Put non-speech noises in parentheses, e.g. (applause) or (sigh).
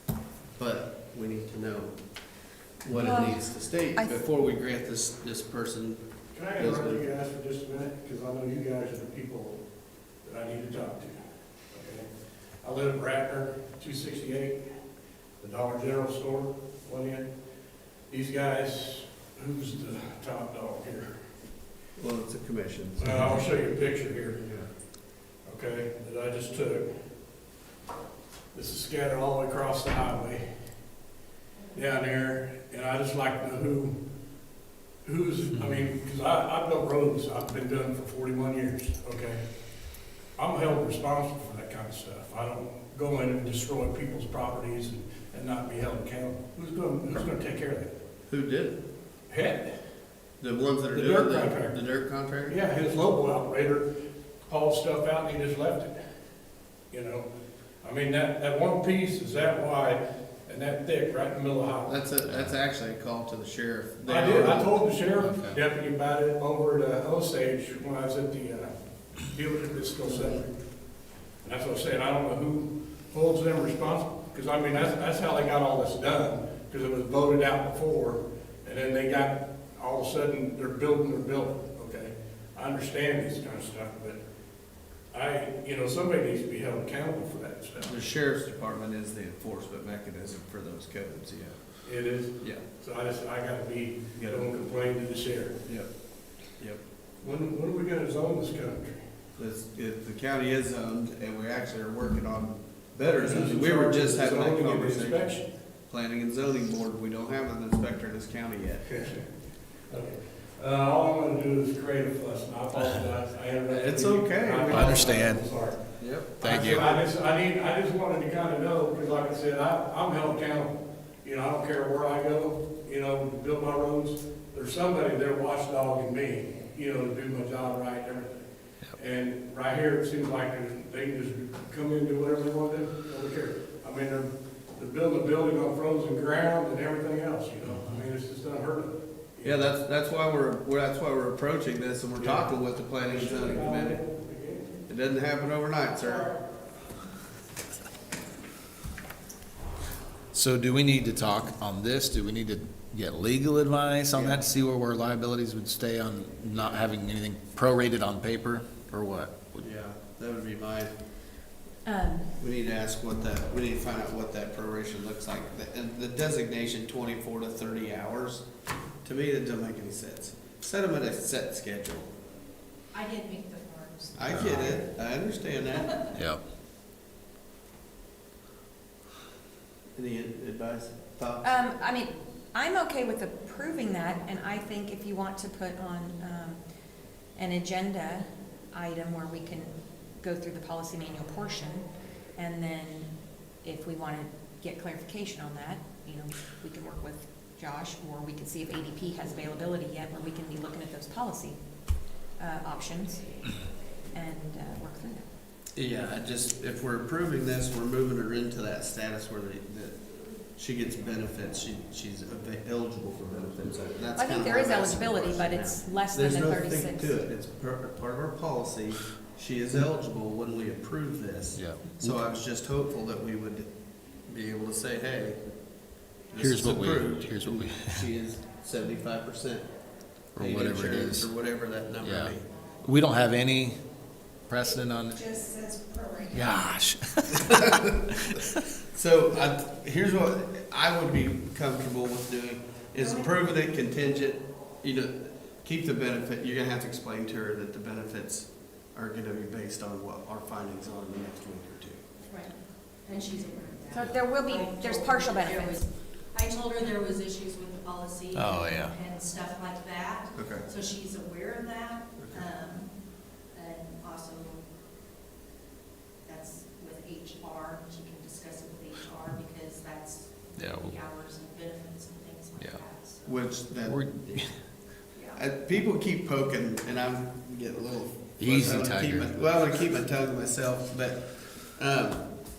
But we need to know what Well, it needs to state I- before we grant this, this person. Can I interrupt you guys for just a minute? Because I know you guys are the people that I need to talk to. okay? I live in Ratner, two sixty-eight, the Dollar General store, one end. These guys, who's the top dog here? Well, it's a commission. so- Well, I'll Uh, show you a picture here, okay, that I just took. This is scattered all the way across the highway down there, and I just like to know who, who's, I mean, because I, I built roads, I've been doing it for forty-one years, okay? I'm held responsible for that kind of stuff. I don't go in and destroy people's properties and, and not be held accountable. Who's gonna, who's gonna take care of that? Who did it? Heck, The ones that are The doing dirt the, contractor. the dirt contractor? Yeah, his local operator hauled stuff out and he just left it, you know? I mean, that, that one piece is that wide and that thick, right in the middle of the highway. That's a, that's actually a call to the sheriff. They I did, I are- told the sheriff Okay. deputy about it over at uh, Osage when I was at the, uh, dealer at this school center. And that's what I'm saying, I don't know who holds them responsible, because I mean, that's, that's how they got all this done, because it was voted out before, and then they got, all of a sudden, they're building their building, okay? I understand this kind of stuff, but I, you know, somebody needs to be held accountable for that stuff. The sheriff's department is the enforcement mechanism for those codes, yeah. It is, Yeah. so I just, I gotta be, Yeah. don't complain to the sheriff. Yep. When, when are we gonna zone this country? This, if the county is zoned, and we actually are working on better zoning, we were just having that conversation. Planning and zoning board, we don't have an inspector in this county yet. Okay. Uh, all I'm gonna do is create a fuss, and I apologize, I interrupted It's you. okay. I I understand. apologize. I'm sorry. Yep. Thank I- you. I just, I need, I just wanted to kind of know, because like I said, I, I'm held accountable. You know, I don't care where I go, you know, build my roads, there's somebody there watchdogging me, you know, to do my job right and everything. And right here, it seems like they can just come in and do whatever they want to, do. don't care. I mean, they're, they're building a building on frozen ground and everything else, you know, I mean, it's just unheard of. Yeah, that's, that's why we're, we're, that's why we're approaching this, and we're talking with the planning and zoning committee. It doesn't happen overnight, sir. So do we need to talk on this? Do we need to get legal advice on that to see where our liabilities would stay on not having anything prorated on paper or what? Yeah, that would be my, Um, we need to ask what that, we need to find out what that proration looks like. The- And the designation twenty-four to thirty hours, to me, that doesn't make any sense. Set them at a set schedule. I did make the forms. I get it, I understand (laughs) that. Yep. Any advice, thoughts? um, I mean, I'm okay with approving that, and I think if you want to put on, um, an agenda item where we can go through the policy manual portion, and then if we wanna get clarification on that, you know, we can work with Josh, or we can see if ADP has availability yet, where we can be looking at those policy, uh, options, and, uh, work through that. Yeah, I just, if we're approving this, we're moving her into that status where they, that she gets benefits, she, she's ava- eligible for benefits. That's I think kinda there how is that's eligibility, but working it's now. less than the There's thirty-six. nothing to it, it's part, part of our policy, she is eligible when we approve this. Yep. So I was just hopeful that we would be able to say, hey, this Here's is what we- approved. here's what we- She is seventy-five percent. Or whatever it is. Or whatever that number Yeah. be. We don't have any precedent on, Just says prorated. gosh. So I, here's what I would be comfortable with doing is approving it contingent, you know, keep the benefit, you're gonna have to explain to her that the benefits are gonna be based on what our findings are in the next week or two. Right, and she's aware of So that. there will be, there's partial I told her there benefits. was- I told her there was issues with the policy. Oh, yeah. And stuff like that, Okay. so she's aware of that, Okay. um, and also that's with HR, she can discuss it with HR because that's Yeah, the well- hours and benefits and things like Oh. Yeah. that, so, Which that, We're- yeah. I, people keep poking and I'm getting a little. Easy, I wanna keep Tiger. my- Well, I keep my tongue to myself, but, um,